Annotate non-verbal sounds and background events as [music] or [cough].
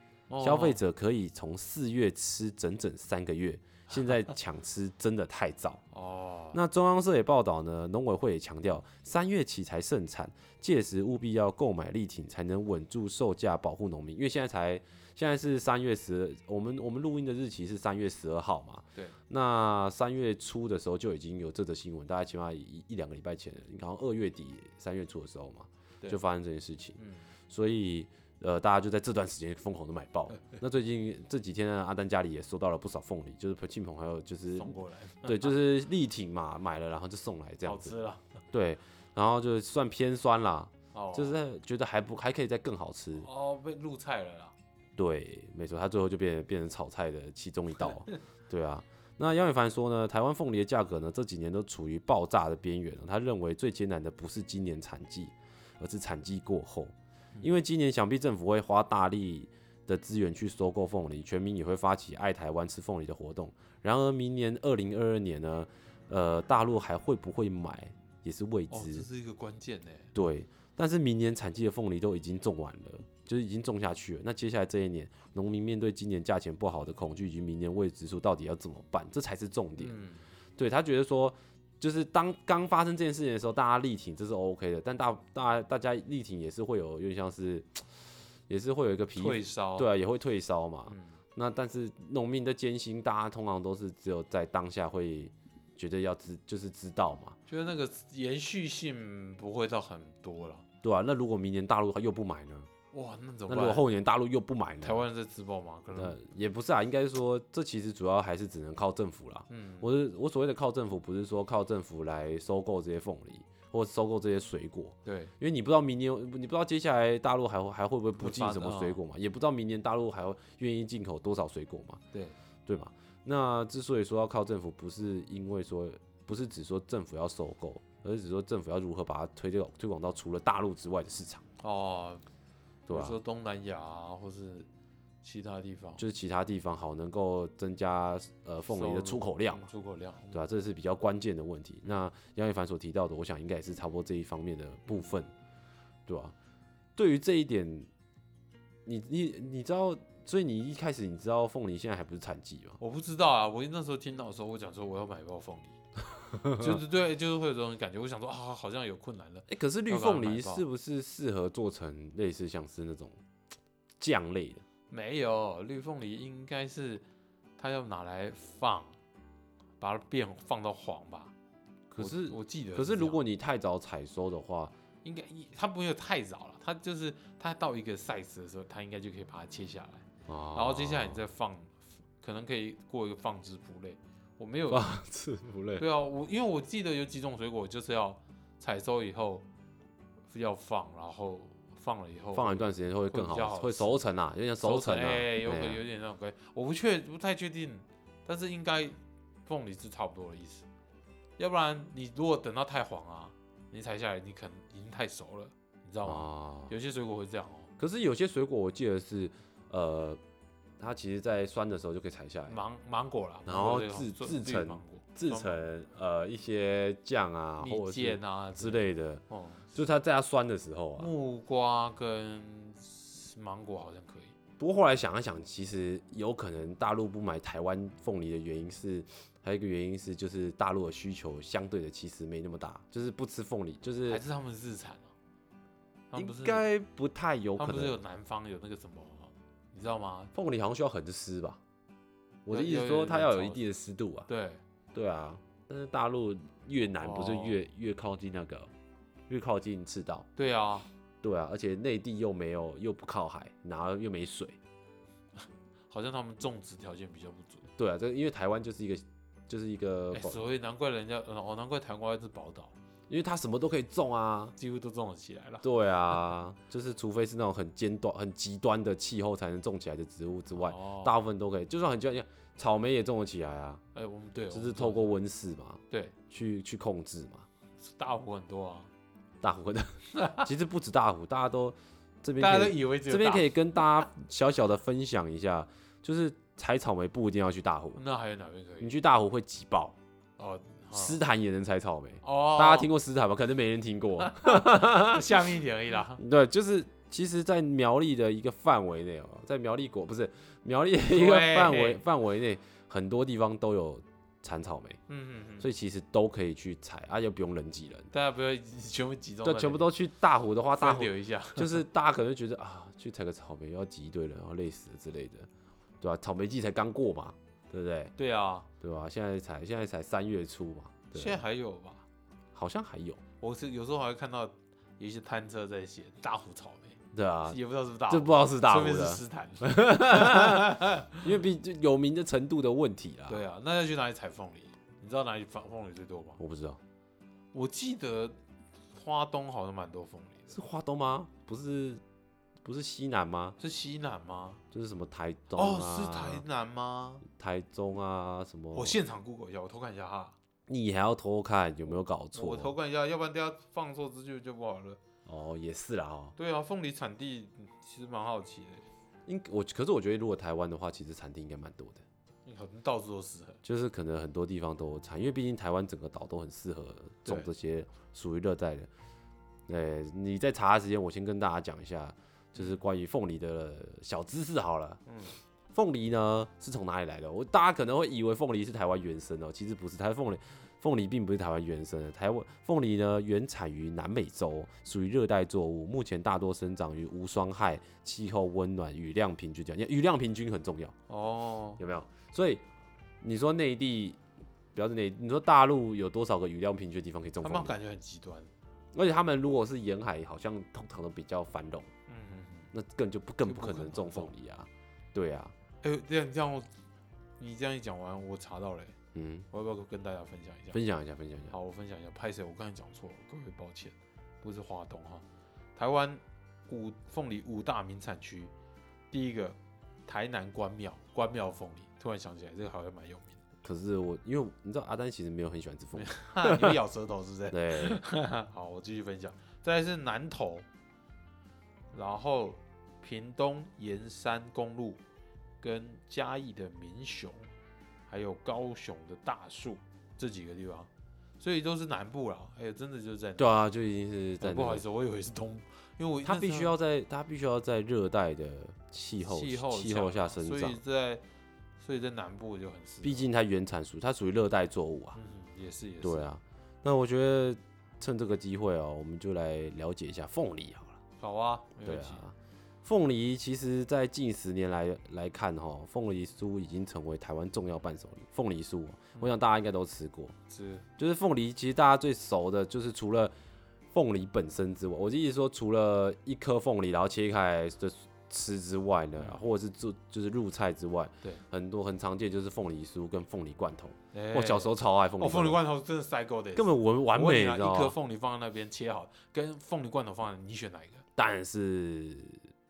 哦消费者可以从四月吃整整三个月。现在抢吃真的太早。哦，那中央社也报道呢，农委会也强调，三月起才盛产，届时务必要购买力挺，才能稳住售价，保护农民。因为现在才现在是三月十，我们我们录音的日期是三月十二号嘛，对，那三月初的时候就已经有这则新闻，大概起码一一两个礼拜前，你好像二月底三月初的时候嘛，对就发生这件事情，嗯所以呃大家就在这段时间疯狂的买 [laughs] 爆。那最近这几天呢，阿丹家里也收到了不少凤梨，就是亲朋好友就是送过来， [laughs] 对，就是力挺嘛，买了然后就送来这好样吃子，了，对，然后就算偏酸啦，哦，就是觉得还不还可以再更好吃，哦被入菜了啦，对，没错，它最后就变变成炒菜的其中一道。对啊，那杨宇凡说呢，台湾凤梨的价格呢这几年都处于爆炸的边缘了。他认为最艰难的不是今年产季，而是产季过后，嗯因为今年想必政府会花大力的资源去收购凤梨，全民也会发起爱台湾吃凤梨的活动。然而，明年二零二二年呢，呃，大陆还会不会买也是未哦，知。这是一个关键呢，对，但是明年产季的凤梨都已经种完了，就是已经种下去了。那接下来这一年，农民面对今年价钱不好的恐惧以及明年未知数，到底要怎么办？这才是重点。嗯，对他觉得说，就是当刚发生这件事情的时候，大家力挺这是 OK 的，但大大大家力挺也是会有有点像是，也是会有一个疲退烧，对啊，也会退烧嘛。嗯那但是农民的艰辛，大家通常都是只有在当下会觉得要知，就是知道嘛，就是那个延续性不会到很多了，对啊，那如果明年大陆他又不买呢？哇，那怎那么如果办？后年大陆又不买呢？台湾人在自爆吗？可能呃，也不是啊，应该是说这其实主要还是只能靠政府啦。嗯我是我所谓的靠政府，不是说靠政府来收购这些凤梨或收购这些水果，对，因为你不知道明年，你不知道接下来大陆还会还会不会不会进发什么展啊水果嘛，也不知道明年大陆还会愿意进口多少水果嘛，对，对吧？那之所以说要靠政府，不是因为说不是只说政府要收购，而是只说政府要如何把它推广推广到除了大陆之外的市场，哦，比对啊如吧、说东南亚啊，或是其他地方就是其他地方好能够增加呃凤梨的出口量嘛嗯，出口量，对吧、这是比较关键的问题。那杨一凡所提到的，我想应该也是差不多这一方面的部分，对吧、对于这一点，你你你知道，所以你一开始你知道凤梨现在还不是产季吗？我不知道啊，我那时候听到的时候，我讲说我要买一包凤梨， [laughs] 就是对，就是会有这种感觉。我想说啊，好像有困难了。哎、可是绿要不然凤梨买爆是不是适合做成类似像是那种酱类的？没有，绿凤梨应该是它要拿来放，把它变放到黄吧。可我是我记得这样，啊可是如果你太早采收的话，应该它没有太早了，它就是它到一个 size 的时候，它应该就可以把它切下来，啊然后接下来你再放，可能可以过一个放置谱类。我 [laughs] 没有放吃不累，对啊，我因为我记得有几种水果就是要采收以后要放，然后放了以后放了一段时间会更好哦会比较好，吃会熟成啊，有点像熟熟成啊，哎、有可哎呀能有点那种关系，我不确不太确定，但是应该凤梨是差不多的意思，要不然你如果等到太黄啊，你采下来你可能已经太熟了，你知道吗？啊有些水果会这样哦，可是有些水果我记得是，呃，它其实在酸的时候就可以采下来，芒芒果啦，哎然后芒果这种制最制最成芒果制成呃一些酱啊蜜或者是饯啊嗯之，类的，哦、就是它在它酸的时候啊。木瓜跟芒果好像可以。不过后来想一想，其实有可能大陆不买台湾凤梨的原因是，还有一个原因是就是大陆的需求相对的其实没那么大，就是不吃凤梨，就是还是他们日产啊？他们不应是该不太有他可们不是有能。南方有那个什么，你知道吗？凤梨好像需要很湿吧？我的有意思有说有它有要有有一潮定的湿度啊。对，对啊，但是大陆越南不是哦越、越靠近那个，越靠近赤道。对啊，对啊，而且内地又没有又不靠海，然后又没水。好像他们种植条件比较不足。对啊，这因为台湾就是一个就是一个哎、宝，所以难怪人家，哦，难怪台湾是宝岛，因为它什么都可以种啊。几乎都种得起来了。对啊，就是除非是那种很尖端、很极端的气候才能种起来的植物之外，哦，大部分都可以。就算很极端，草莓也种得起来啊，哎、我们对，我就们是做透过温室嘛，对去去控制嘛。大湖很多啊，大湖 [laughs] 的，其实不止大湖，大家都这边大家可都以以为只有这边大可以跟大家小小的分享一下，就是采草莓不一定要去大湖湖，，那还有哪边可以你？去大湖会挤爆，哦，哦斯坦也能采草莓，哦，大家听过斯坦吗？可能没人听过。 [laughs] 过像一点而已啦。 [laughs] 对，就是其实，在苗栗的一个范围内哦，在苗栗国不是苗栗的对一个范围范围内，很多地方都有产草莓，嗯嗯嗯，所以其实都可以去采，啊，又不用人挤人。大家不要全部集中在对，那里，全部都去大湖的话，大分湖流一 [laughs] 下。就是大家可能会觉得啊，去采个草莓要挤一堆人，然后累死了之类的，对吧、草莓季才刚过嘛，对不对？对啊，对吧、现在才现在才三月初嘛，对，现在还有吧？好像还有，我是有时候还会看到有一些摊车在写大湖草莓，对啊，也不知道是不是大湖，这不知道是大说湖不定是的，斯坦。因为毕竟有名的程度的问题啦。对啊，那要去哪里采凤梨？你知道哪里采凤梨最多吗？我不知道我记得花东好像蛮多凤梨的，是花东吗？不是，不是西南吗？是西南吗？就是什么台东、啊、哦，是台南吗？台中啊，什么？我现场 Google 一下，我偷看一下哈，你还要偷看有没有搞错？我偷看一下，要不然等下放错资讯就不好了。哦，也是啦哦。对啊，凤梨产地嗯其实蛮好奇的，应我可是我觉得，如果台湾的话，其实产地应该蛮多的。可能到处都是。就是可能很多地方都产，因为毕竟台湾整个岛都很适合种对这些属于热带的。呃，你在查的时间，我先跟大家讲一下，就是关于凤梨的小知识好了。嗯凤梨呢是从哪里来的？我大家可能会以为凤梨是台湾原生哦，其实不是，台湾凤梨凤梨并不是台湾原生的。台湾凤梨呢原产于南美洲，属于热带作物，目前大多生长于无霜害、气候温暖、雨量平均这样。雨量平均很重要。哦，有没有？所以你说内地，不要是内地，你说大陆有多少个雨量平均的地方可以种他凤们梨？感觉很极端。而且他们如果是沿海，好像通常都比较繁荣，嗯，那更就不更就不可不可能能种种凤梨啊。对啊，哎、这样这样我，你这样一讲完，我查到了、欸嗯，我要不要跟大家分享一下？分享一下，分享一下。好，我分享一下。拍谁？我刚才讲错了，各位抱歉，不是华东哈。台湾五凤梨五大名产区，第一个台南关庙，关庙凤梨，突然想起来，这个好像蛮有名的。可是我因为你知道阿丹其实没有很喜欢吃凤梨，哈，你会咬舌头是不是？对， [laughs] 好，我继续分享。再来是南投，然后屏东沿山公路跟嘉义的民雄，还有高雄的大树这几个地方，所以都是南部啦。哎、呀，真的就是在南对啊，就已经是部、在、那哦不好意个思，我以为是东，因为我他那必时须候要在他必须要在热带的气候气候气候下生所以长，在所以在南部就很适合。毕竟它原产属它属于热带作物啊。嗯，也是也是。对啊，那我觉得趁这个机会哦，我们就来了解一下凤梨好了。好啊，没对问题。啊，凤梨其实在近十年来来看哈、哦，凤梨酥已经成为台湾重要伴手礼。凤梨酥哦、我嗯想大家应该都吃过，是就是凤梨，其实大家最熟的就是除了凤梨本身之外，我的意思说，除了一颗凤梨然后切开来的吃之外呢，嗯或者是做就是入菜之外，对，很多很常见就是凤梨酥跟凤梨罐头。哎我小时候超爱凤梨，哦，凤梨，罐头真的 [laughs] 塞够的，根本完完我问美，你啊你知道一吗颗？凤梨放在那边切好，跟凤梨罐头放在那，你选哪一个？但是